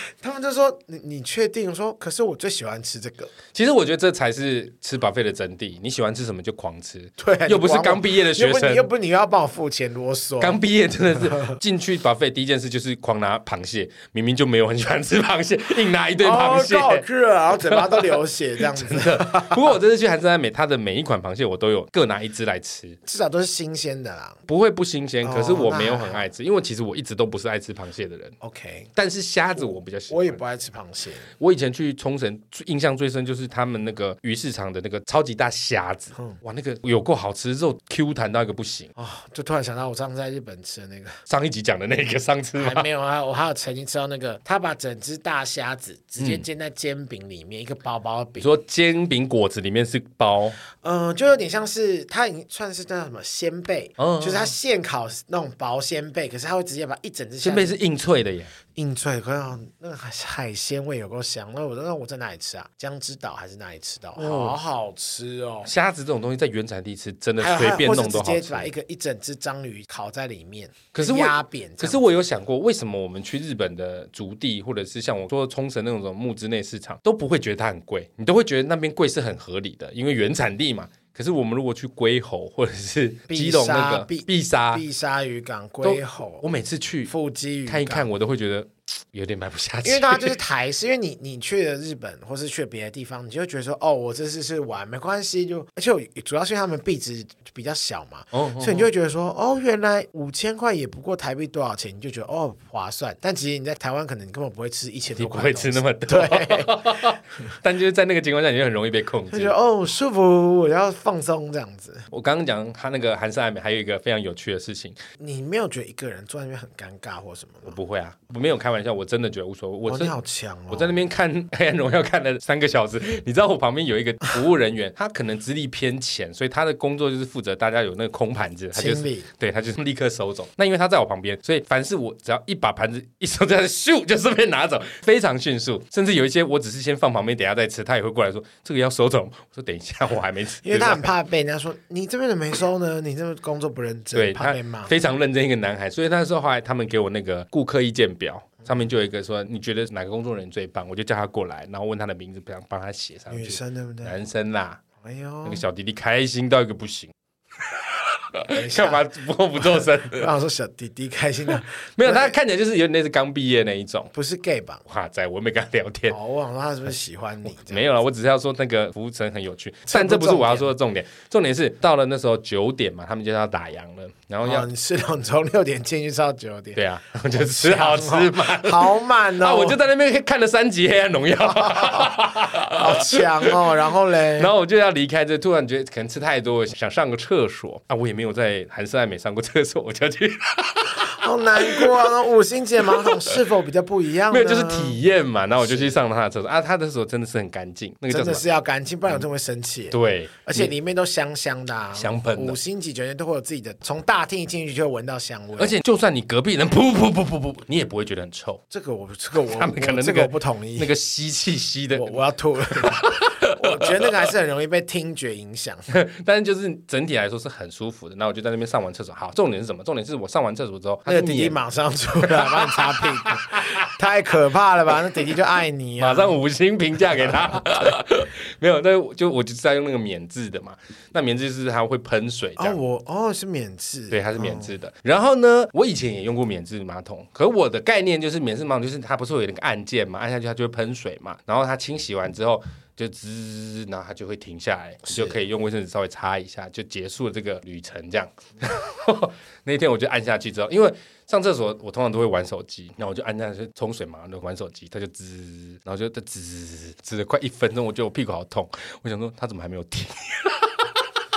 他们就说你你确定？我说可是我最喜欢吃这个，其实我觉得这才是吃 buffet 的真谛，你喜欢吃什么就狂吃。对啊，又不是你管我刚毕业的学又不生你又不你又要帮我付钱，啰嗦。刚毕业真的是 进去 buffet 第一件事就是狂拿螃蟹，明明就没有很喜欢吃螃蟹，硬拿一堆螃蟹。哦、好热，然后嘴巴都流血这样 子。不过我这次去韩式爱美，它的每一款螃蟹我都有各拿一只来吃，至少都是新鲜的啦。不会不新鲜。哦可是我没有很爱吃，因为其实我一直都不是爱吃螃蟹的人。 OK，但是虾子我比较喜欢。我也不爱吃螃蟹。我以前去冲绳，最印象最深就是他们那个鱼市场的那个超级大虾子，嗯哇，那个有够好吃，肉 Q 弹到一个不行。哦，就突然想到我上次在日本吃的那个，上一集讲的那个，上次还 嘛没有啊，我还有曾经吃到那个，他把整只大虾子直接煎在煎饼里面，一个包包你饼，嗯说煎饼果子里面是包，嗯、就有点像是它已经算是那叫什么鲜贝，嗯就是它现烤那种薄鲜贝，可是它会直接把一整只虾鲜贝是硬脆的耶。硬脆，可是那个海鲜味有够香。那我那我在哪里吃啊？江之岛还是哪里吃到？好好吃哦。虾子这种东西在原产地吃，真的还有随便或是弄都好直吃接。把一个一整只章鱼烤在里面，可是我压扁这样。可是我有想过，为什么我们去日本的竹地，或者是像我说冲绳那种什么木之内市场，都不会觉得它很贵，你都会觉得那边贵是很合理的，因为原产地嘛。可是我们如果去龟吼或者是基隆那个 必杀必杀，碧沙渔港、都龟吼、我每次去腹肌渔港看一看，我都会觉得嘖有点买不下去，哦因为大 家就是台式，因为你你去了日本或是去了别的地方，你就会觉得说，哦，我这次是玩没关系，就而且我主要是因为他们币值比较小嘛，哦哦所以你就会觉得说，哦，原来五千块也不过台币多少钱，你就觉得哦划算。但其实你在台湾可能你根本不会吃一千你多不块，会吃那。么多， 但就是在那个情况下，你就很容易被控就制觉得。哦舒服，我要放松这样子。我刚刚讲他那个韩式爱美，还有一个非常有趣的事情，你没有觉得一个人坐在那边很尴尬或什么我吗？不会啊，我没有开玩笑，我真的觉得无所谓。我哦、真你好强哦！我在那边看《黑暗荣耀》看了三个小时，你知道我旁边有一个服务人员，他可能资历偏浅，所以他的工作就是负责大家有那个空盘子，他就清是理对他就是立刻收走。那因为他在我旁边，所以凡是我只要一把盘子一收这样 咻就顺便拿走，非常迅速。甚至有一些我只是先放旁边，等一下再吃，他也会过来说这个要收走吗。我说等一下，我还没吃。因为他很怕被人家说你这边怎么没收呢？你这个工作不认对真，怕他被骂。非常认真一个男孩，所以那时候后来他们给我那个顾客意见表，嗯上面就有一个说你觉得哪个工作人员最棒，我就叫他过来，然后问他的名字，帮帮他写上女去。生对啊不对？男生啦，哎呦那个，小弟弟开心到一个不行，等一下干嘛默不 作声？我想说小弟弟开心的， 没有，他看起来就是有点类似刚毕业那一种。不是 gay 吧？哇塞，我没跟他聊天，哦，我想说他是不是喜欢 你？这样没有了，我只是要说那个服务生很有趣，这但不这不是重我要点说的重点，重点是到了那时候九点嘛，他们就要打烊了，然后要、哦，你是从从六点进去到九点，对啊，我就吃好哦吃嘛。好满那、哦，啊我就在那边看了三集《黑暗荣耀》，好强哦。 然后嘞然，后我就要离开，就突然觉得可能吃太多，想上个厕所啊，我也没有在韩式爱美上过厕所，我就要去好难过啊。那五星级的马桶是否比较不一样呢？没有，就是体验嘛。然后我就去上他的厕所啊，他的厕所真的是很干净，那个叫真什的么？是要干净，不然我真的会生气。对，而且里面都香香的、啊，香喷的五星级酒店都会有自己的，从大厅一进去就会闻到香味。而且就算你隔壁人噗噗噗噗噗，你也不会觉得很臭。这个我这个我他们可能我这那个个我不同意那，个吸气吸的我，我要吐 了。我觉得那个还是很容易被听觉影 响。但是就是整体来说是很舒服的。那我就在那边上完厕所。好，重点是什么？重点是我上完厕所之后，那个弟弟也马上出来帮你擦屁股，太可怕了吧？那弟弟就爱你啊！马上五星评价给他。 没有，那我就我就是在用那个免治的嘛。那免治就是它会喷水这哦，样。我哦是免治，对，它是免治的。然后呢，我以前也用过免治马桶，可我的概念就是免治马桶就是它不是会有那个按键嘛，按下去它就会喷水嘛，然后它清洗完之后就滋，然后它就会停下来，你就可以用卫生纸稍微擦一下，就结束了这个旅程这样。 那天我就按下去之后，因为上厕所我通常都会玩手机，然后我就按下去冲水嘛，然后玩手机，它就滋，然后就它滋滋了快一分钟，我觉得我屁股好痛，我想说它怎么还没有停？